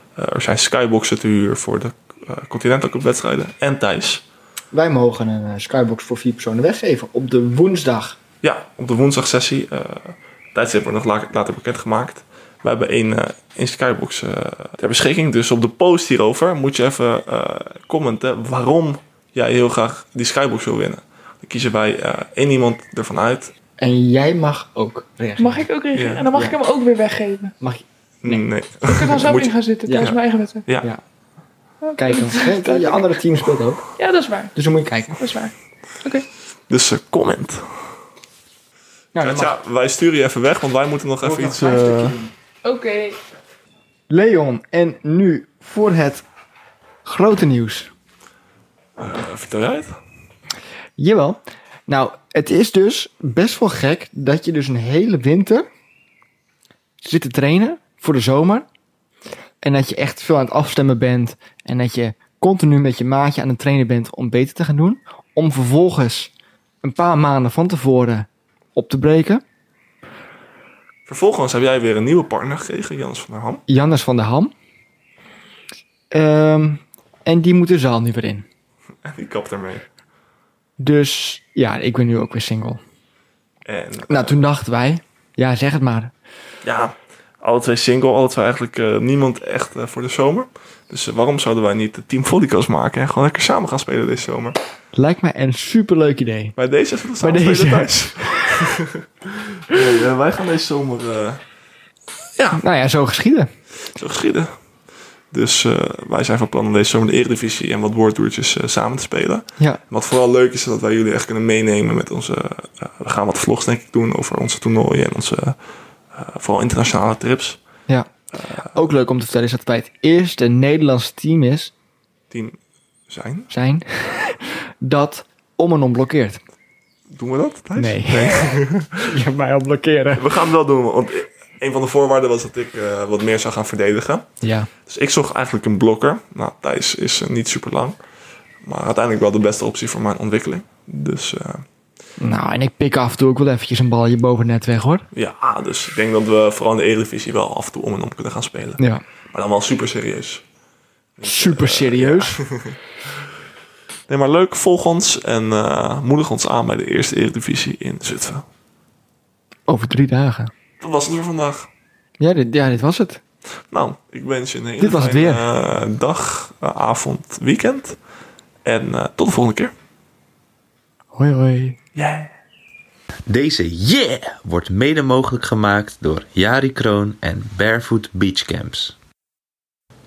Eh, er zijn skyboxen te huur voor de eh, Continental Cup wedstrijden. En Thijs. Wij mogen een eh, skybox voor vier personen weggeven op de woensdag. Ja, op de woensdagsessie. eh tijdstip wordt nog la- later bekendgemaakt. We hebben één eh, één skybox eh, ter beschikking. Dus op de post hierover moet je even eh, commenten waarom jij heel graag die skybox wil winnen. Dan kiezen wij eh, één iemand ervan uit. En jij mag ook reageren. Mag ik ook reageren? Ja. En dan mag Um, Ja. ik hem ook weer weggeven. Mag je Nee. Ik kan dan zelf Moet je- in gaan zitten. Ja. Dat is mijn eigen wedstrijd. kijken? Je andere team speelt ook. Ja, dat is waar. Dus dan moet je kijken. Dat is waar. Oké. Dus eh, comment. Nou, dat mag. Katja, wij sturen je even weg, want wij moeten nog even iets... eh, Oké. Leon, en nu voor het grote nieuws. vertel jij het? Jawel. Nou, het is dus best wel gek dat je dus een hele winter zit te trainen voor de zomer. En dat je echt veel aan het afstemmen bent. En dat je continu met je maatje aan het trainen bent om beter te gaan doen. Om vervolgens een paar maanden van tevoren op te breken. Vervolgens heb jij weer een nieuwe partner gekregen, Jans van der Ham. Jannes van der Ham. Ehm, en die moet de zaal nu weer in. En die kapt ermee. Dus ja, ik ben nu ook weer single. En Nou, toen dachten wij, ja, zeg het maar. ja, alle twee single, alle twee eigenlijk eh, niemand echt eh, voor de zomer. Dus eh, waarom zouden wij niet de Team Vollicos maken en gewoon lekker samen gaan spelen deze zomer? Lijkt mij een superleuk idee. Bij deze is het samen Bij spelen deze. thuis. nee, eh, wij gaan deze zomer eh, Nou ja, zo geschieden. zo geschieden. Dus eh, wij zijn van plan om deze zomer de Eredivisie en wat woordtoertjes eh, samen te spelen. Ja, Wat vooral leuk is, is dat wij jullie echt kunnen meenemen met onze... eh, we gaan wat vlogs denk ik doen over onze toernooien en onze eh, vooral internationale trips. ja. Ook leuk om te vertellen is dat wij het eerste Nederlandse team is, Team zijn. zijn dat om en om blokkeert. Doen we dat? Thijs? Nee. Je hebt mij al blokkeren. We gaan het wel doen, want een van de voorwaarden was dat ik eh, wat meer zou gaan verdedigen. Ja, Dus ik zocht eigenlijk een blokker. Nou, Thijs is eh, niet super lang. Maar uiteindelijk wel de beste optie voor mijn ontwikkeling. Dus eh, nou en ik pik af en toe ook wel eventjes een balje boven het net weg hoor. ja, dus ik denk dat we vooral in de Eredivisie wel af en toe om en om kunnen gaan spelen. Ja, Maar dan wel super serieus. super serieus. Nee, maar leuk. Volg ons en eh, moedig ons aan bij de eerste Eredivisie in Zutphen. Over drie dagen. Dat was het voor vandaag. Ja, dit, ja, dit was het. Nou, ik wens je een hele Dit was het fijne, eh, dag, eh, avond, weekend. En eh, tot de volgende keer. Hoi hoi. Yeah. Deze Yeah wordt mede mogelijk gemaakt door Jari Kroon en Barefoot Beachcamps. eh,